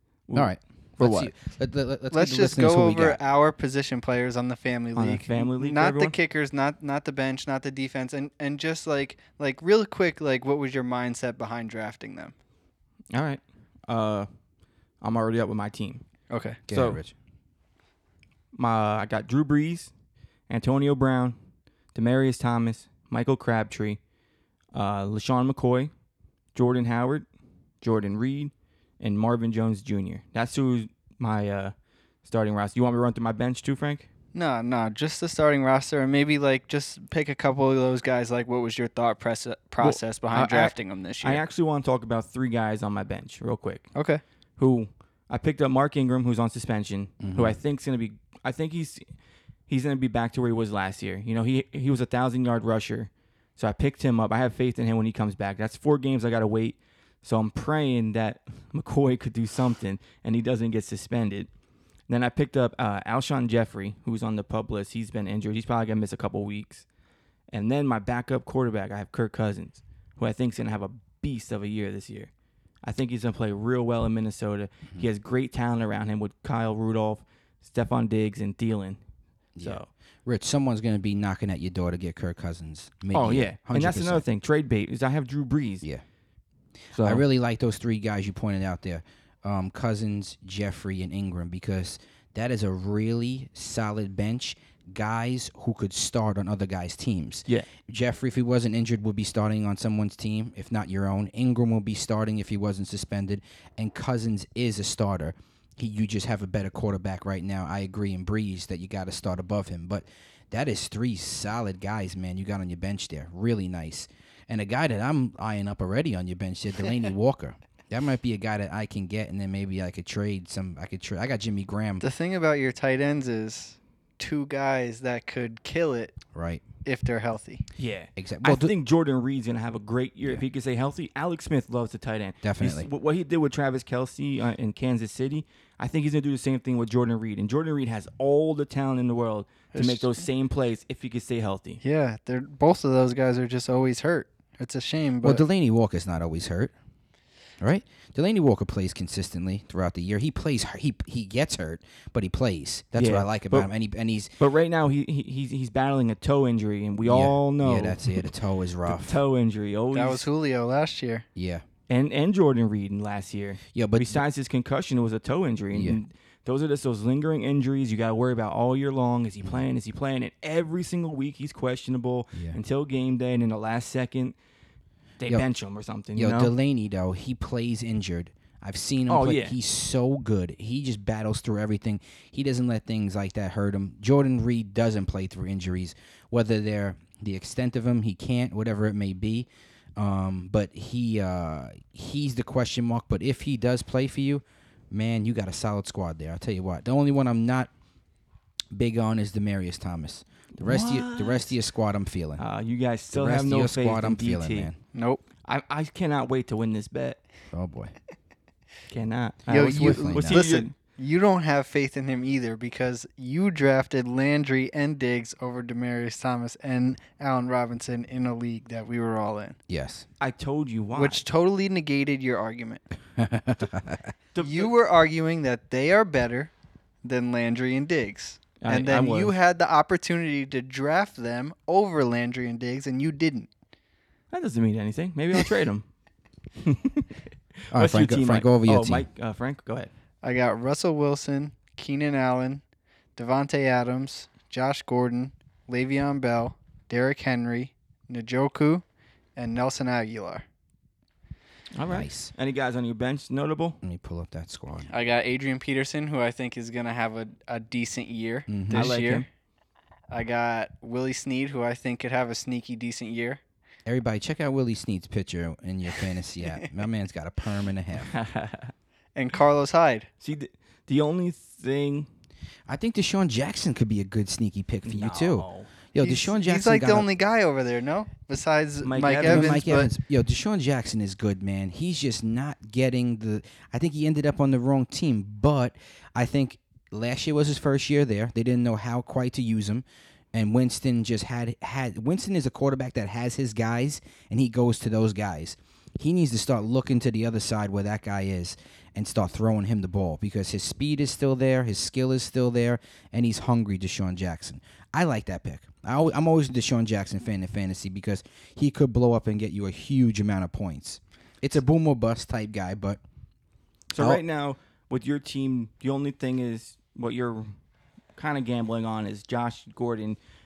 all right. For let's what? see- let, let, let, let's, Let's just go over our position players on the family On the league. family league for not the everyone? kickers, not not the bench, not the defense, and and just like like real quick, like what was your mindset behind drafting them? All right. Uh, I'm already up with my team. Okay. Go so- ahead, Rich. My I got Drew Brees, Antonio Brown, Demaryius Thomas, Michael Crabtree, uh, LeSean McCoy, Jordan Howard, Jordan Reed, and Marvin Jones Jr. That's who's my uh, starting roster. You want me to run through my bench too, Frank? No, no, just the starting roster, and maybe like just pick a couple of those guys. Like, what was your thought press- process behind I- I- drafting them this year? I actually want to talk about three guys on my bench real quick. okay. Who I picked up Mark Ingram, who's on suspension, Mm-hmm. who I think is gonna be. I think he's he's gonna be back to where he was last year. You know, he he was a thousand yard rusher, so I picked him up. I have faith in him when he comes back. That's four games I gotta wait. So I'm praying that McCoy could do something and he doesn't get suspended. Then I picked up uh, Alshon Jeffery, who's on the PUP list. He's been injured. He's probably gonna miss a couple weeks. And then my backup quarterback, I have Kirk Cousins, who I think is gonna have a beast of a year this year. I think he's gonna play real well in Minnesota. He has great talent around him with Kyle Rudolph, Stefon Diggs, and Thielen. So, Rich, someone's going to be knocking at your door to get Kirk Cousins. Maybe oh yeah, and that's another thing. Trade bait is I have Drew Brees. Yeah. So I really like those three guys you pointed out there um, Cousins, Jeffery, and Ingram because that is a really solid bench. Guys who could start on other guys' teams. yeah. Jeffery, if he wasn't injured, would be starting on someone's team, if not your own. Ingram will be starting if he wasn't suspended. And Cousins is a starter. He, you just have a better quarterback right now. I agree in Brees that you got to start above him. But that is three solid guys, man, you got on your bench there. Really nice. And a guy that I'm eyeing up already on your bench there, Delanie Walker. That might be a guy that I can get, and then maybe I could trade some. I could trade. I got Jimmy Graham, The thing about your tight ends is two guys that could kill it right? If they're healthy. Yeah. Exactly. I think Jordan Reed's gonna have a great year if he can stay healthy. Alex Smith loves the tight end. He's- Definitely. what what he did with Travis Kelce uh, in Kansas City, I think he's gonna do the same thing with Jordan Reed. And Jordan Reed has all the talent in the world to make those same plays if he can stay healthy. Yeah, they're both of those guys are just always hurt. It's a shame, Well, but Delanie Walker's not always hurt, right? Delanie Walker plays consistently throughout the year. He plays. He he gets hurt, but he plays. That's what I like about but- him. And he and he's But right now he, he he's he's battling a toe injury, and we yeah, all know Yeah, that's it. The toe is the rough. toe injury. Always that was Julio last year. yeah, and and Jordan Reed in last year. yeah, but Besides his concussion, it was a toe injury. And, Yeah. and those are just those lingering injuries you got to worry about all year long. Is he Mm-hmm. playing? Is he playing? And every single week he's questionable Yeah. until game day, and in the last second they Yo- bench him or something. yo, you know? Delanie though he plays injured. I've seen him Oh, play. yeah. He's so good. He just battles through everything. He doesn't let things like that hurt him. Jordan Reed doesn't play through injuries, whether they're the extent of them, he can't, whatever it may be. Um, but he uh, he's the question mark. But if he does play for you, man, you got a solid squad there. I'll tell you what. The only one I'm not big on is Demaryius Thomas. The rest of your, the rest of your squad, I'm feeling. uh, you guys still the rest have of your faith squad, in I'm DT. feeling, man. Nope. I I cannot wait to win this bet. Oh boy. Cannot. Yo, what's- you, what's- what's he- listen, you don't have faith in him either because you drafted Landry and Diggs over Demaryius Thomas and Allen Robinson in a league that we were all in, Yes. I told you why. which totally negated your argument. The- You were arguing that they are better than Landry and Diggs. I- and then I you had the opportunity to draft them over Landry and Diggs, and you didn't. That doesn't mean anything. Maybe I'll trade them. All right, What's your Frank, team, Frank, Mike? go over your oh, team. Mike, uh, Frank, go ahead. I got Russell Wilson, Keenan Allen, Davante Adams, Josh Gordon, Le'Veon Bell, Derrick Henry, Njoku, and Nelson Agholor. All right. Nice. Any guys on your bench notable? Let me pull up that squad. I got Adrian Peterson, who I think is going to have a, a decent year Mhm. I like year. him. I got Willie Snead, who I think could have a sneaky decent year. Everybody, check out Willie Snead's picture in your fantasy app. My man's got a perm and a half. And Carlos Hyde. See, the, the only thing. I think DeSean Jackson could be a good sneaky pick for you too. Yo, he's, DeSean Jackson He's like the a- only guy over there, no? Besides Mike Mike, Evans. Mike but Evans. Yo, DeSean Jackson is good, man. He's just not getting the. I think he ended up on the wrong team, but I think last year was his first year there. They didn't know how quite to use him, and Winston just had had. Winston is a quarterback that has his guys, and he goes to those guys. He needs to start looking to the other side where that guy is and start throwing him the ball because his speed is still there, his skill is still there, and he's hungry. DeSean Jackson. I like that pick. I al- I'm always a DeSean Jackson fan in fantasy because he could blow up and get you a huge amount of points. It's a boom or bust type guy, but So I'll- right now, with your team, the only thing is what you're kind of gambling on is Josh Gordon.